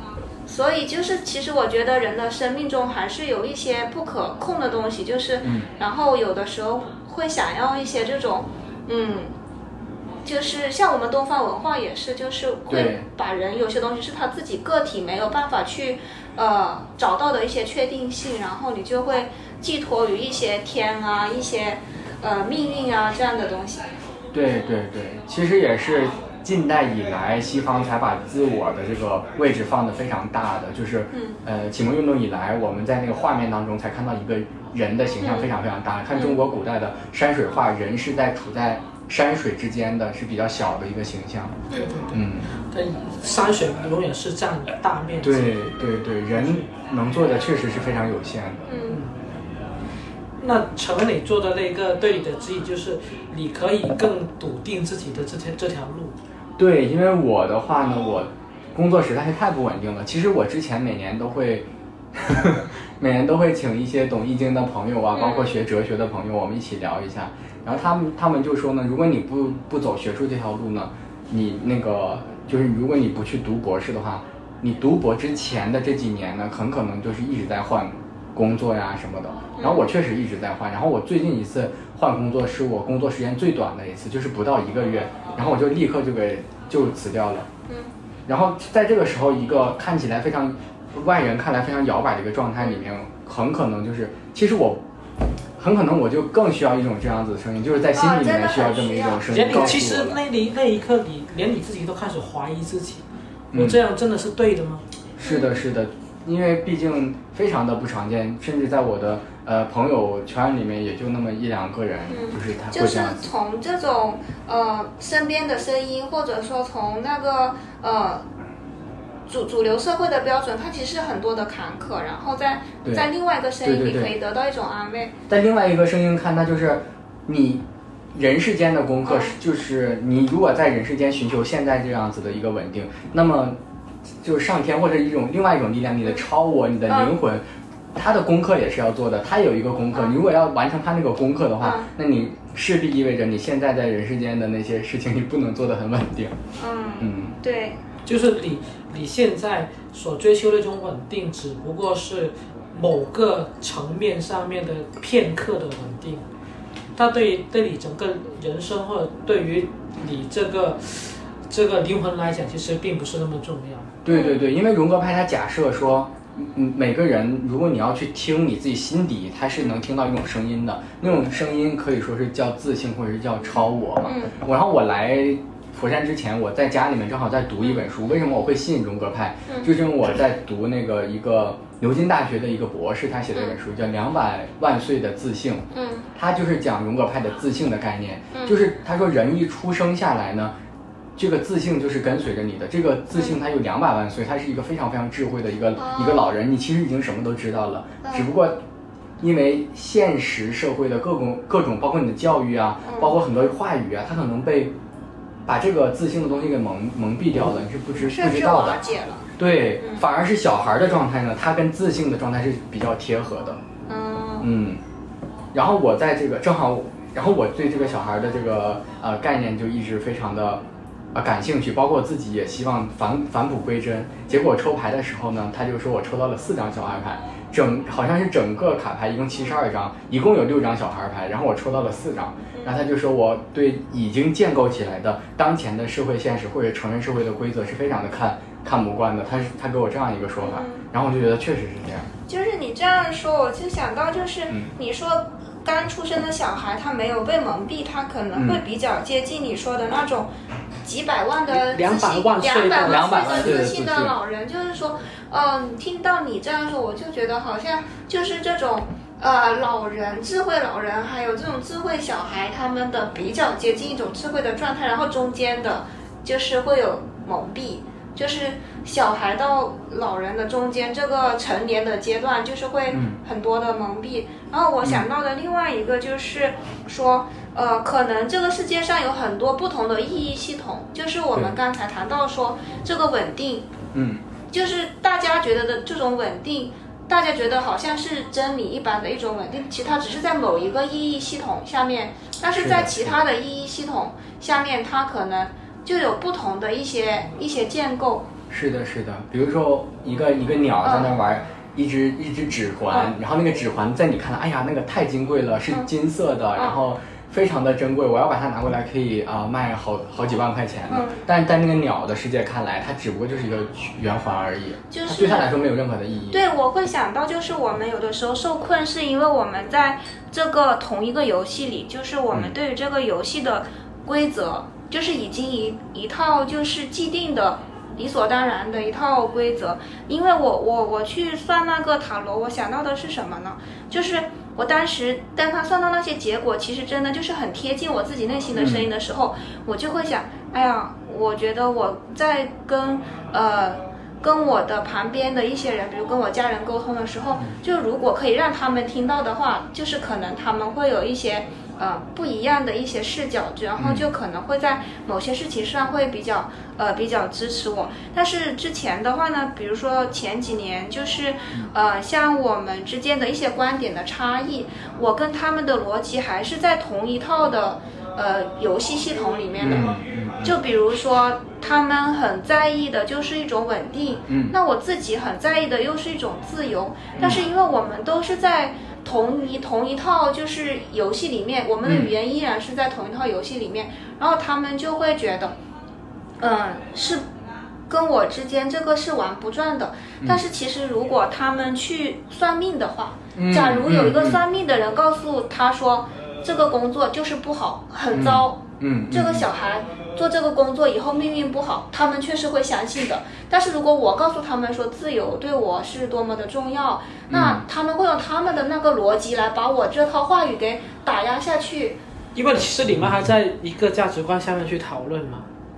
所以就是其实我觉得人的生命中还是有一些不可控的东西，就是，嗯然后有的时候会想要一些这种，嗯，就是像我们东方文化也是，就是会对把人有些东西是他自己个体没有办法去呃找到的一些确定性，然后你就会寄托于一些天啊、一些呃命运啊这样的东西。对对对，其实也是近代以来西方才把自我的这个位置放得非常大的，就是、嗯呃启蒙运动以来，我们在那个画面当中才看到一个人的形象非常非常大。看中国古代的山水画，人是在处在山水之间的，是比较小的一个形象。对对对，嗯，但山水永远是占大面积。对对对，人能做的确实是非常有限的。嗯那成了你做的那个对你的指引就是，你可以更笃定自己的这条这条路。对，因为我的话呢，我工作实在是太不稳定了。其实我之前每年都会， 每年都会请一些懂易经的朋友啊，包括学哲学的朋友，我们一起聊一下。然后他们他们就说呢，如果你不不走学术这条路呢，你那个就是如果你不去读博士的话，你读博之前的这几年呢，很可能就是一直在换工作呀什么的。然后我确实一直在换，然后我最近一次换工作是我工作时间最短的一次，就是不到一个月，然后我就立刻就给就辞掉了。嗯然后在这个时候，一个看起来非常外人看来非常摇摆的一个状态里面，很可能就是，其实我很可能我就更需要一种这样子的声音，就是在心里面需要这么一种声音连告你其诉实我了。那里那一刻你，连你自己都开始怀疑自己，嗯我这样真的是对的吗？是嗯的，是的，因为毕竟非常的不常见，甚至在我的呃朋友圈里面也就那么一两个人，嗯就是他就会这是样子。从这种呃身边的声音，或者说从那个呃主主流社会的标准，它其实很多的坎坷，然后在对在另外一个声音，对对你对可以得到一种安慰。但另外一个声音看，它就是你人世间的功课嗯是，就是你如果在人世间寻求现在这样子的一个稳定，那么就是上天或者一种另外一种力量，你的超我，你的嗯灵魂。他的功课也是要做的，他有一个功课，嗯你如果要完成他那个功课的话嗯，那你势必意味着你现在在人世间的那些事情，你不能做得很稳定。嗯，嗯，对，就是你你现在所追求的那种稳定，只不过是某个层面上面的片刻的稳定，它对于对你整个人生或者对于你这个这个灵魂来讲，其实并不是那么重要。对对对，因为荣格派他假设说，嗯，每个人如果你要去听你自己心底，他是能听到一种声音的，那种声音可以说是叫自信或者是叫超我嘛。嗯我然后我来佛山之前，我在家里面正好在读一本书，为什么我会信荣格派？嗯就是因为我在读那个一个牛津大学的一个博士他写的一本书，叫《两百万岁的自信》。嗯他就是讲荣格派的自信的概念，嗯就是他说人一出生下来呢，这个自信就是跟随着你的，这个自信它有两百万岁，它是一个非常非常智慧的一个、嗯哦一个老人，你其实已经什么都知道了，嗯只不过。因为现实社会的各种各种，包括你的教育啊，嗯包括很多话语啊，它可能被把这个自信的东西给蒙蒙蔽掉了，嗯你是不知甚不知至道的瓦。解了。对，嗯反而是小孩的状态呢，他跟自信的状态是比较贴合的。嗯嗯，然后我在这个正好，然后我对这个小孩的这个呃概念就一直非常的呃感兴趣，包括我自己也希望返返璞归真。结果抽牌的时候呢，他就说我抽到了四张小孩牌，整好像是整个卡牌一共七十二张，一共有六张小孩牌，然后我抽到了四张。然后他就说我对已经建构起来的当前的社会现实或者成人社会的规则是非常的看看不惯的，他是他给我这样一个说法嗯，然后我就觉得确实是这样。就是你这样说，我就想到就是嗯你说刚出生的小孩，他没有被蒙蔽，他可能会比较接近你说的那种几百万的自两百信，万岁两百的两百万万岁岁的的自信的自信老人，就是说，嗯、听到你这样说，我就觉得好像就是这种。呃，老人、智慧老人，还有这种智慧小孩，他们的比较接近一种智慧的状态，然后中间的，就是会有蒙蔽，就是小孩到老人的中间这个成年的阶段，就是会嗯很多的蒙蔽。然后我想到的另外一个就是说，呃，可能这个世界上有很多不同的意义系统，就是我们对刚才谈到说这个稳定，嗯，就是大家觉得的这种稳定。大家觉得好像是真理一般的一种稳定，其实它只是在某一个意义系统下面，但是是在的其是的他的意义系统下面，它可能就有不同的一些一些建构。是的，是的。比如说一个一个鸟在那玩。一只一只指环，然后那个指环在你看来，哎呀，那个太金贵了，是嗯金色的，嗯然后非常的珍贵，我要把它拿过来可以啊、卖好好几万块钱的。嗯但在那个鸟的世界看来，它只不过就是一个圆环而已，就是它对它来说没有任何的意义。对，我会想到就是我们有的时候受困，是因为我们在这个同一个游戏里，就是我们嗯对于这个游戏的规则，就是已经一一套就是既定的。理所当然的一套规则，因为我我我去算那个塔罗，我想到的是什么呢？就是我当时当他算到那些结果，其实真的就是很贴近我自己内心的声音的时候，我就会想，哎呀，我觉得我在跟呃跟我的旁边的一些人，比如跟我家人沟通的时候，嗯就如果可以让他们听到的话，就是可能他们会有一些呃不一样的一些视角，然后嗯就可能会在某些事情上会比较呃比较支持我。但是之前的话呢，比如说前几年就是嗯呃像我们之间的一些观点的差异，我跟他们的逻辑还是在同一套的呃游戏系统里面的。嗯嗯嗯就比如说，他们很在意的就是一种稳定，嗯那我自己很在意的又是一种自由。但是因为我们都是在同一同一套就是游戏里面，我们的嗯语言依然是在同一套游戏里面，然后他们就会觉得，嗯，是跟我之间这个是玩不转的。但是其实如果他们去算命的话，嗯假如有一个嗯嗯算命的人告诉他说，这个工作就是不好，很糟。嗯，这个嗯小孩做这个工作以后命运不好，他们确实会相信的。但是如果我告诉他们说自由对我是多么的重要，嗯那他们会用他们的那个逻辑来把我这套话语给打压下去。因为其实你们还在一个价值观下面去讨论嘛，